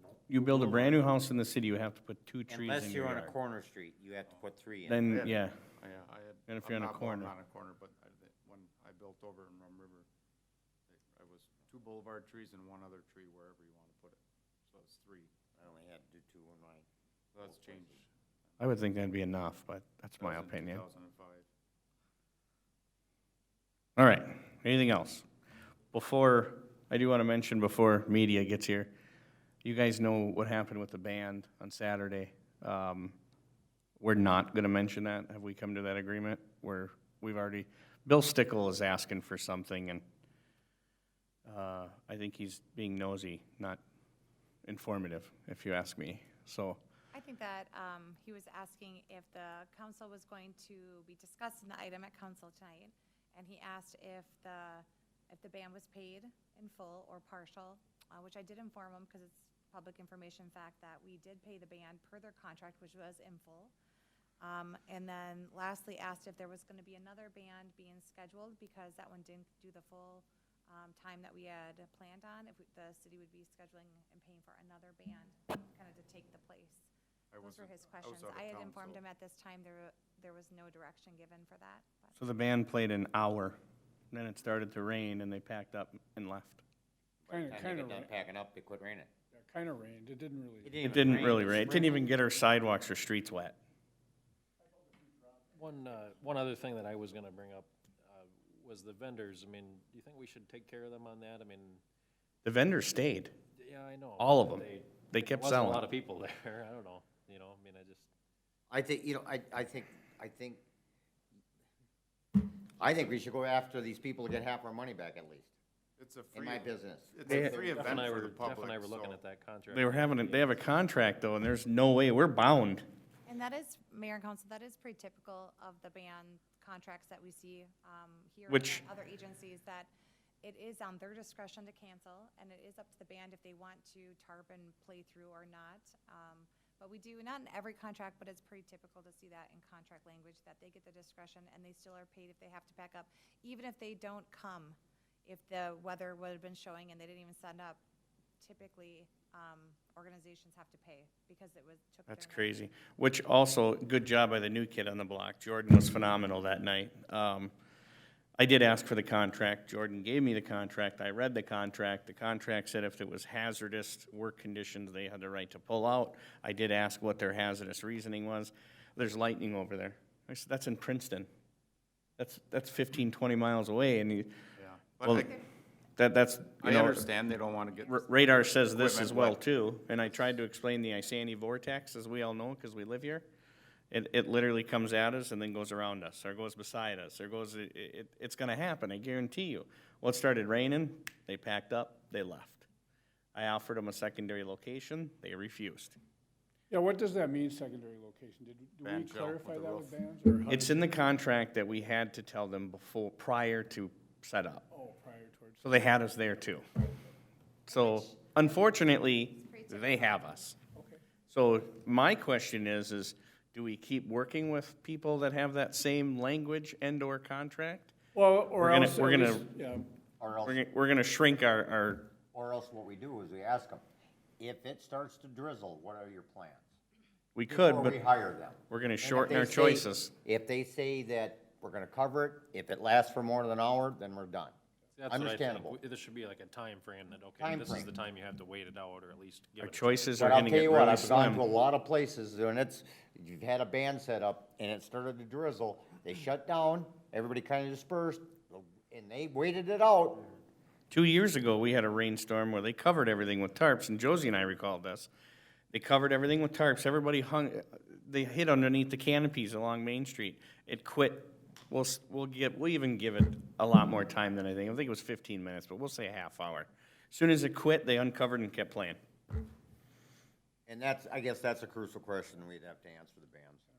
you build a brand new house in the city, you have to put two trees Unless in you're your on a yard. corner street, you have to put three in. Then, yeah, yeah, I had. And if I'm you're on a not- well, I'm corner. Not on a corner, but I- the one I built over in Rum River, I- I was two boulevard trees and one other tree wherever you want to put it. So it's three. I only had to do two in mine. So That's changed. I would think that'd be enough, but that's That my was in opinion. 2005. All right, anything else? Before, I do want to mention before media gets here, you guys know what happened with the band on Saturday. Um, We're not going to mention that. Have we come to that agreement? We're, we've already, Bill Stickle is asking for something and uh, I think he's being nosy, not informative, if you ask me. So, I think that, um, he was asking if the council was going to be discussing the item at council tonight, and he asked if the, if the ban was paid in full or partial, uh, which I did inform him, because it's public information fact that we did pay the ban per their contract, which was in full. Um, and then lastly, asked if there was gonna be another band being scheduled, because that one didn't do the full, um, time that we had planned on, if we- the city would be scheduling and paying for another band, kinda to take the place. I Those were wasn't- his I was questions. out of I had town, informed so- him at this time, there, wa- there was no direction given for that, but so the band played an hour, then it started to rain and they packed up and left. By the Kinda- time they kinda got done right. packing up, it quit raining. Kind of rained, it didn't really, It didn't really rain. It's It didn't even raining. get our sidewalks or streets wet. One, uh, one other thing that I was gonna bring up, uh, was the vendors. I mean, do you think we should take care of them on that? I mean, The vendors stayed, yeah, I know. all of but them. they- They there kept wasn't A lot selling. of people there. I don't know, you know, I mean, I just, I think, you know, I, I think, I think, I think we should go after these people to get half our money back at least, It's a free. in my business. It's They- a free Jeff and event I for the were, Jeff public, and I were looking so- at that contract. They were having, a- they have a contract though, and there's no way, we're bound. And that is, Mayor and Council, that is pretty typical of the ban contracts that we see um, here and Which- at other agencies, that it is on their discretion to cancel, and it is up to the band if they want to tarp and play through or not. Um, But we do, not in every contract, but it's pretty typical to see that in contract language, that they get the discretion and they still are paid if they have to pack up, even if they don't come, if the weather would have been showing and they didn't even send up, typically um, organizations have to pay because it was, took their That's money. crazy. Which also, good job by the new kid on the block. Jordan was phenomenal that night. Um, I did ask for the contract. Jordan gave me the contract. I read the contract. The contract said if it was hazardous work conditions, they had the right to pull out. I did ask what their hazardous reasoning was. There's lightning over there. I said, that's in Princeton. That's, that's 15, 20 miles away and you, Yeah. Well, But that, that's, I, you I know, understand they don't want to get, r- radar says this Equipment as well wet. too, and I tried to explain the Isani vortex, as we all know, because we live here. It, it literally comes at us and then goes around us, or goes beside us, or goes, it, it, it's gonna happen, I guarantee you. Well, it started raining, they packed up, they left. I offered them a secondary location, they refused. yeah, what does that mean, secondary location? Did, do we Band shell clarify with a that with roof. bands or? how It's did- in the contract that we had to tell them before, prior to setup, Oh, prior towards, so they had us there too. So unfortunately, they have us. okay. So my question is, is do we keep working with people that have that same language and/or contract? Well, or gonna- else, at we're gonna- least, yeah, Or else, We're, gonna- we're gonna shrink our, our, or else what we do is we ask them, if it starts to drizzle, what are your plans? we could, Before we but hire them. we're gonna And if shorten they our say- choices. If they say that we're gonna cover it, if it lasts for more than an hour, then we're done. that's what I think. Understandable. We- This should be like a time frame that, okay, this is Timeframe. the time you have to wait it out, or at least give our it. a- choices are But I'll gonna tell get you what, really I've gone to a slim. lot of places, and it's, you've had a band set up, and it started to drizzle, they shut down, everybody kinda dispersed, and they waited it out. Two years ago, we had a rainstorm where they covered everything with tarps, and Josie and I recalled this. They covered everything with tarps, everybody hung, they hid underneath the canopies along Main Street. It quit, we'll, s- we'll get, we'll even give it a lot more time than I think, I think it was fifteen minutes, but we'll say a half hour. Soon as it quit, they uncovered and kept playing. And that's, I guess that's a crucial question we'd have to answer the bands.